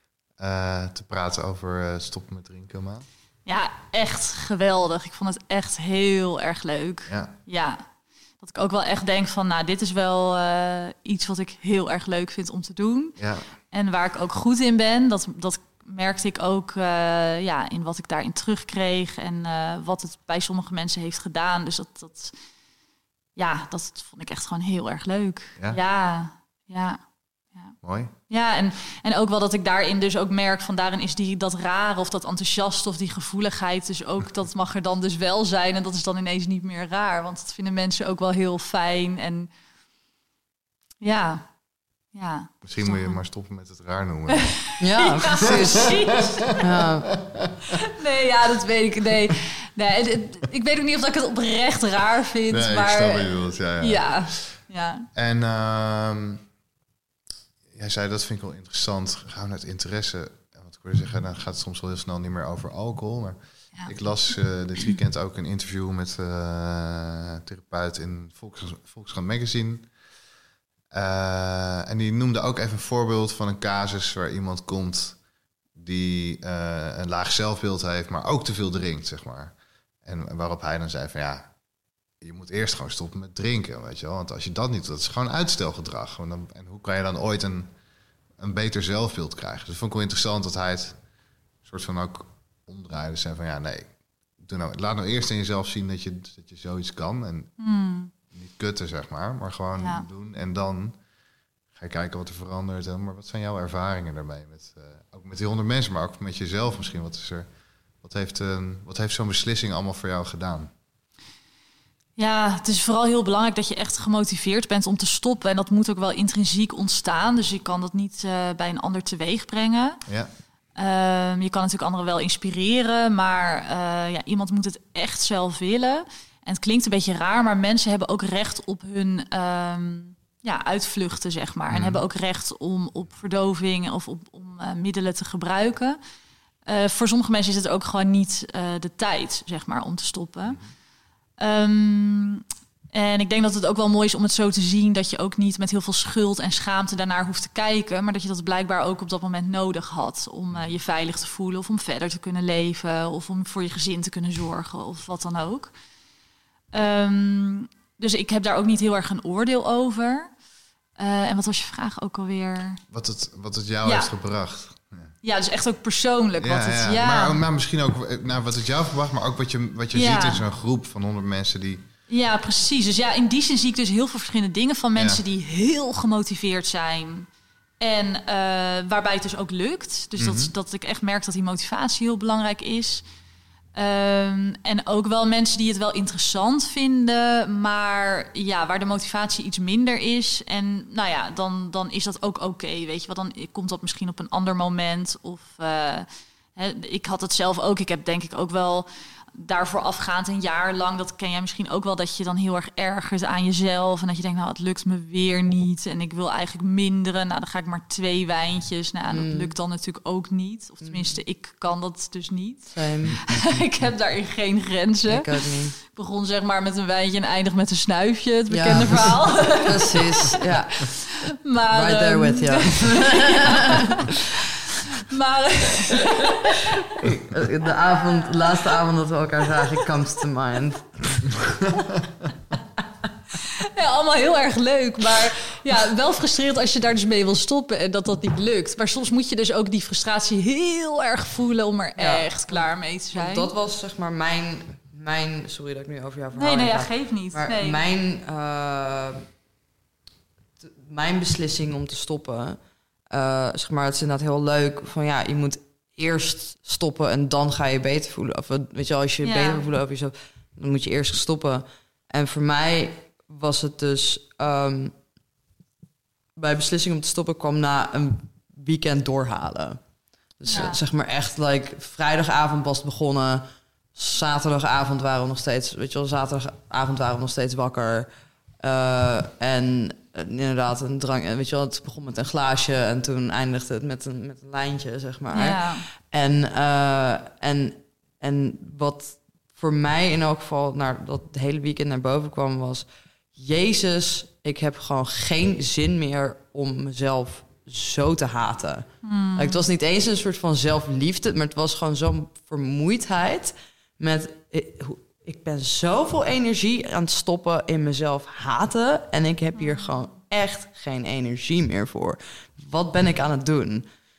eh, te praten over eh, stoppen met drinken? Maan? ja, echt geweldig. Ik vond het echt heel erg leuk. Ja. Ja, dat ik ook wel echt denk van, nou, dit is wel iets wat ik heel erg leuk vind om te doen. Ja. En waar ik ook goed in ben, dat, dat merkte ik ook eh, ja, in wat ik daarin terugkreeg en eh, wat het bij sommige mensen heeft gedaan. Dus dat, dat, ja, dat vond ik echt gewoon heel erg leuk. Ja? ja, ja. Mooi. Ja, en, en ook wel dat ik daarin dus ook merk van daarin is die dat rare of dat enthousiast of die gevoeligheid dus ook dat mag er dan dus wel zijn en dat is dan ineens niet meer raar, want dat vinden mensen ook wel heel fijn en ja, ja. Misschien moet je maar stoppen met het raar noemen. Ja, precies. Ja. Nee, ja, dat weet ik. Nee, nee het- het- ik weet ook niet of dat ik het oprecht raar vind, nee, maar ik snap wat je bedoelt. Ja, ja. ja, ja. En ehm, jij zei, dat vind ik wel interessant. Gaan we naar het interesse. En Wat ik wilde zeggen, dan gaat het soms wel heel snel niet meer over alcohol. Maar Ja. ik las eh, dit weekend ook een interview met eh, een therapeut in Volks, Volkskrant Magazine. Eh, en die noemde ook even een voorbeeld van een casus waar iemand komt die eh, een laag zelfbeeld heeft, maar ook te veel drinkt, zeg maar. En waarop hij dan zei van ja, je moet eerst gewoon stoppen met drinken, weet je wel. Want als je dat niet doet, dat is gewoon uitstelgedrag. Want dan, en hoe kan je dan ooit een, een beter zelfbeeld krijgen? Dus dat vond ik wel interessant dat hij het soort van ook omdraaide. Zei van ja, nee, doe nou, laat nou eerst in jezelf zien dat je, dat je zoiets kan. En Hmm. Kutten, zeg maar, maar gewoon Ja. doen. En dan ga je kijken wat er verandert. En, maar wat zijn jouw ervaringen daarmee? Met, eh, ook met die honderd mensen, maar ook met jezelf misschien. Wat, is er, wat heeft, een wat heeft zo'n beslissing allemaal voor jou gedaan? Ja, het is vooral heel belangrijk dat je echt gemotiveerd bent om te stoppen. En dat moet ook wel intrinsiek ontstaan. Dus je kan dat niet eh, bij een ander teweeg brengen. Ja, Ehm, je kan natuurlijk anderen wel inspireren, maar eh, ja, iemand moet het echt zelf willen. En het klinkt een beetje raar, maar mensen hebben ook recht op hun ehm, ja, uitvluchten, zeg maar. En hebben ook recht om op verdoving of op, om eh, middelen te gebruiken. Eh, voor sommige mensen is het ook gewoon niet eh, de tijd, zeg maar, om te stoppen. Ehm, en ik denk dat het ook wel mooi is om het zo te zien dat je ook niet met heel veel schuld en schaamte daarnaar hoeft te kijken, maar dat je dat blijkbaar ook op dat moment nodig had om je veilig te voelen of om verder te kunnen leven of om voor je gezin te kunnen zorgen of wat dan ook. Ehm, dus ik heb daar ook niet heel erg een oordeel over. Eh, en wat was je vraag ook alweer? wat het, wat het jou Ja. heeft gebracht. Ja, dus echt ook persoonlijk. wat het, ja. Maar, maar misschien ook eh, nou, wat het jou verwacht, maar ook wat je, wat je Ja. ziet in zo'n groep van honderd mensen die. Ja, precies. Dus ja, in die zin zie ik dus heel veel verschillende dingen van mensen Ja. die heel gemotiveerd zijn. En eh, waarbij het dus ook lukt. Dus Mhm. dat, dat ik echt merk dat die motivatie heel belangrijk is. Ehm, en ook wel mensen die het wel interessant vinden, maar ja, waar de motivatie iets minder is. En nou ja, dan, dan is dat ook oké. weet je wel, dan komt dat misschien op een ander moment. Of eh, ik had het zelf ook. Ik heb denk ik ook wel daarvoor afgaand een jaar lang, dat ken jij misschien ook wel, dat je dan heel erg ergert aan jezelf. En dat je denkt, nou, het lukt me weer niet. En ik wil eigenlijk minderen. Nou, dan ga ik maar twee wijntjes. Nou, dat lukt dan natuurlijk ook niet. Of tenminste, ik kan dat dus niet. Ik heb daarin geen grenzen. Ik ook niet. Ik begon zeg maar met een wijntje en eindig met een snuifje. Het Ja. bekende verhaal. Precies, ja. maar, Right there ehm, with you. Maar De, avond, de laatste avond dat we elkaar zagen, comes to mind. ja, allemaal heel erg leuk. Maar ja, wel frustrerend als je daar dus mee wil stoppen en dat dat niet lukt. Maar soms moet je dus ook die frustratie heel erg voelen om er Ja. echt klaar mee te zijn. Dat was zeg maar mijn, mijn... Sorry dat ik nu over jouw verhaal nee, nee, ja, geef niet. Maar nee. mijn, eh, mijn beslissing om te stoppen eh, zeg maar, het is inderdaad heel leuk van ja, je moet eerst stoppen en dan ga je beter voelen. Of weet je, als je Ja. beter voelt over jezelf, dan moet je eerst stoppen. En voor mij was het dus ehm, bij beslissing om te stoppen kwam na een weekend doorhalen. Dus Ja. eh, zeg maar echt, like, vrijdagavond was het begonnen. Zaterdagavond waren we nog steeds, weet je wel, zaterdagavond waren we nog steeds wakker. Eh, en eh, inderdaad, een drank, eh, weet je wel, het begon met een glaasje en toen eindigde het met een, met een lijntje, zeg maar. Ja. En, en, en wat voor mij in elk geval naar dat hele weekend naar boven kwam was... Jezus, ik heb gewoon geen zin meer om mezelf zo te haten. Like, het was niet eens een soort van zelfliefde, maar het was gewoon zo'n vermoeidheid met... Ik, ben zoveel energie aan het stoppen in mezelf haten en ik heb hier gewoon echt geen energie meer voor. Wat ben ik aan het doen?